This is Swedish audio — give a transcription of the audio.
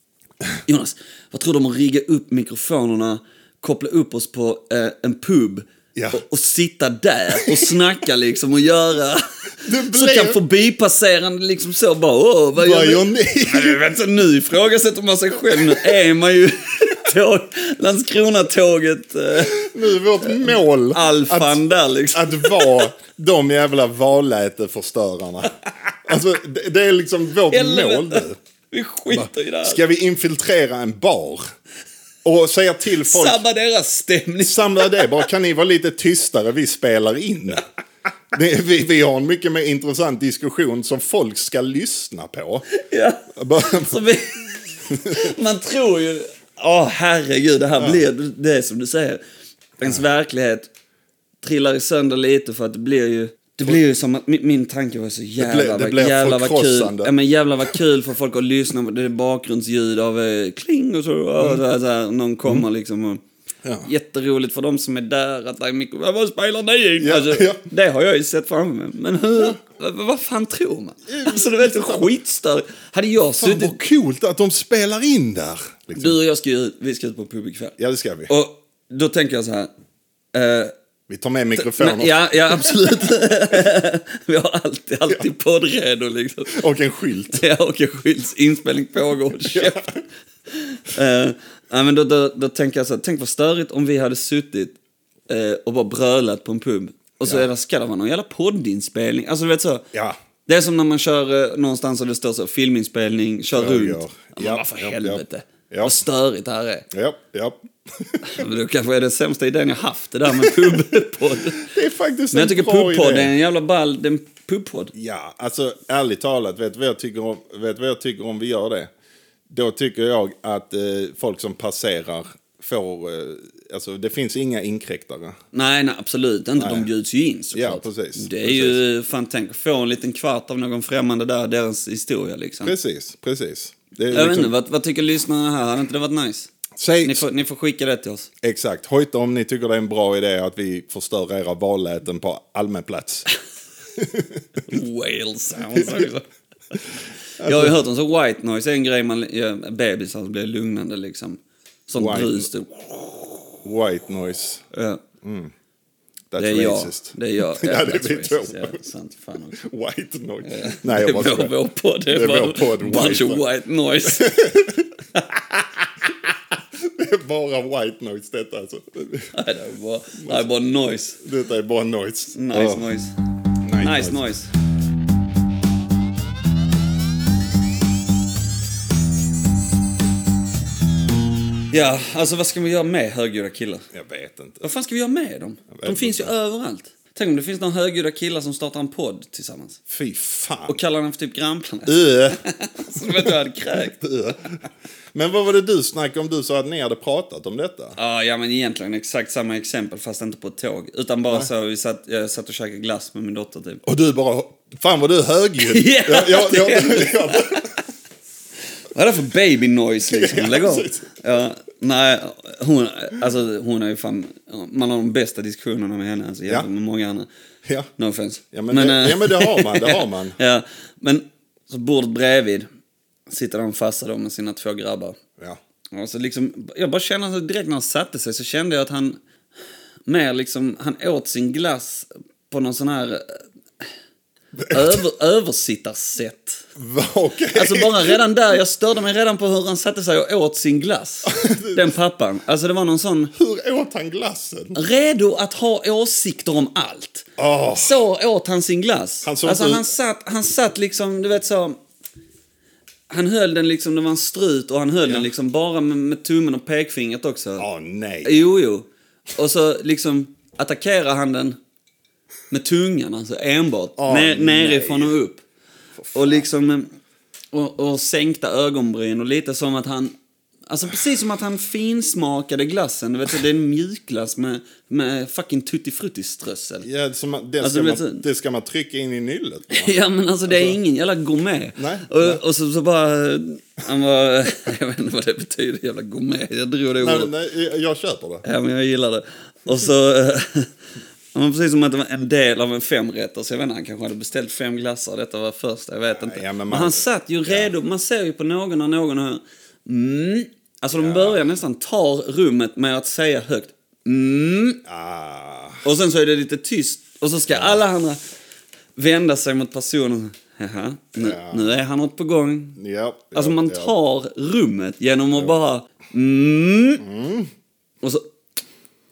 Eh, Jonas, vad tror du om att rigga upp mikrofonerna, koppla upp oss på eh, en pub Ja. och, och sitta där och snacka liksom och göra... Det Så blir- kan förbipasserande liksom så bara, åh, vad Vad gör gör ni? ni? Men du vet, så nu ifrågasätter man sig själv. Nu är man ju tåg, Landskrona-tåget, eh, Nu är vårt mål alfan där liksom. att vara de jävla valläteförstörarna. Alltså, det, det är liksom vårt mål Helvete. nu. Vi skiter i det här. Ska vi infiltrera en bar? Och säga till folk, Sabba deras stämning. samla det bara, kan ni vara lite tystare, vi spelar in. Det, vi, vi har en mycket mer intressant diskussion som folk ska lyssna på. Ja. Bara- Så vi... Man tror ju... Åh, herregud, det här blir... Det är som du säger. Ens verklighet trillar i sönder lite för att det blir ju... Det blir ju som att min, min tanke var så jävla, blir- det vad- blir jävla vad kul. förkrossande. Ja, men jävla vad kul för folk att lyssna på det är bakgrundsljud av eh, kling och så. Och så, här, så här, någon kommer liksom och... Mm. Ja. Jätteroligt för de som är där att det är mycket, vad spelar ni? in?" Ja, alltså, ja. Det har jag ju sett framför mig. Men hur, vad, vad fan tror man? Alltså du vet, skitstör. Hade jag Fan suttit vad coolt att de spelar in där. Liksom. du och jag ska ju ut, vi ska ut på pub ikväll. Ja, det ska vi. Och då tänker jag så här. eh, Vi tar med mikrofoner men, ja, ja, absolut. vi har alltid, alltid podd redo liksom. och en skylt. Ja, och en skylts inspelning pågår. Käften. Eh, nej, men då, då, då tänker jag så här, tänk vad störigt om vi hade suttit eh, och bara brölat på en pub. Och så Ja. är det, ska det vara någon jävla poddinspelning. Alltså du vet så. Ja. Det är som när man kör eh, någonstans och det står så filminspelning, kör Frågor. runt. Ja, men Ja, vad för ja, ja. helvete. Ja. Vad störigt det här är. Ja, ja. Men då kanske är det sämsta idén jag haft, det där med pubpodd. Det är faktiskt Men jag en tycker bra pubpodd är idé. en jävla ball, det är en pubpodd. Ja, alltså ärligt talat, vet du vad jag tycker om, vet du vad jag tycker om vi gör det? Då tycker jag att eh, folk som passerar får, eh, alltså det finns inga inkräktare. Nej, nej, absolut inte. De bjuds ju in såklart. Ja, precis. Det är Precis. ju, fan tänk att få en liten kvart av någon främmande där, deras historia liksom. Precis, precis. Det är Jag vet liksom- inte, vad, vad tycker lyssnarna här? Hade inte det varit nice? Säg, Ni får, ni får skicka det till oss. exakt, hojta om ni tycker det är en bra idé att vi förstör era valläten på allmän plats. Whale sounds också. Jag har ju hört om så white noise är en grej man, ja, bebisar blir lugnande liksom. Sånt White- brus typ. White noise, Ja, that's det är jag. racist. Det är jag. Ja, det that's är vi två. racist. Ja, sant. Fan också. White noise. Nej, jag Eh, det bara är vår, skojar. vår podd. Det Det är är bara vår podd, bunch white of noise. white noise. Det är bara white noise detta alltså. Nej, det är bara, det är bara noise. Detta är bara noise. Oh, Nice Ja. noise. Nice noise. Ja, alltså vad ska man göra med högljudda killar? Jag vet inte. Vad fan ska vi göra med dem? De finns ju överallt. Tänk om det finns några högljudda killar som startar en podd tillsammans. Fy fan. Och kallar den för typ Grannplanet. Ö. Som att du hade kräkt. Ö. Men vad var det du snackade om? Du sa att ni hade pratat om detta. Ja, ja, men egentligen exakt samma exempel fast inte på ett tåg. Utan bara så, vi satt, jag satt och käkade glass med min dotter typ. Och du bara, fan vad du är högljudd. Ja, jag, jag, jag, jag, Vad är det för baby noise liksom? Ja, Lägg av. precis. Ja, nej, hon, alltså, hon är ju fan... Man har de bästa diskussionerna med henne alltså, jämfört Ja. med många andra. Ja. No offense. Ja, men det- eh, ja, men det har man, det har man. ja, men så bordet bredvid sitter de fasta då med sina två grabbar. ja. Och så liksom, jag bara känner att direkt när han satte sig så kände jag att han mer liksom, han åt sin glass på någon sån här eh, över, översittarsätt. Va, Okej. Alltså bara redan där, jag störde mig redan på hur han satte sig och åt sin glass. Den pappan. Alltså det var någon sån... Hur åt han glassen? Redo att ha åsikter om allt. Åh. Så åt han sin glass. Ah. Han såg alltså inte ut- han satt, han satt liksom, du vet så... Han höll den liksom, det var en strut och han höll den liksom bara med, med tummen och pekfingret också. Åh nej. Jo, jo. Och så liksom attackerar han den med tungan, alltså enbart. Åh, ner, Ah, nej. nerifrån och upp. Och liksom... eh, Och, och sänkta ögonbryn och lite som att han... Alltså precis som att han finsmakade glassen. Du vet, det är en mjukglass med, med fucking tuttifruttiströssel. Ja, som, man- det, ska Alltså, du vet så- man, det ska man trycka in i nyllet. va? Ja men alltså det är ingen jävla gourmet. Nej, och, nej. och så, så bara... Han var... Jag vet inte vad det betyder, jävla gourmet. Jag drog det Nej, ordet. nej, jag köper det. Ja, men jag gillar det. Och så... eh, ja, men precis som att det var en del av en femrätter. Så jag vet inte, han kanske hade beställt fem glassar. Detta var första, jag vet inte. Ja, men men, man- han satt ju redo. Man ser ju på någon när någon hör... Mm. Alltså de börjar nästan ta rummet med att säga högt. Mm. Ah. Och sen så är det lite tyst. Och så ska alla andra vända sig mot personen. Jaha, nu, Ja. nu är han något på gång. Ja, Alltså ja, man ja. tar rummet genom att bara... Mm, Och så...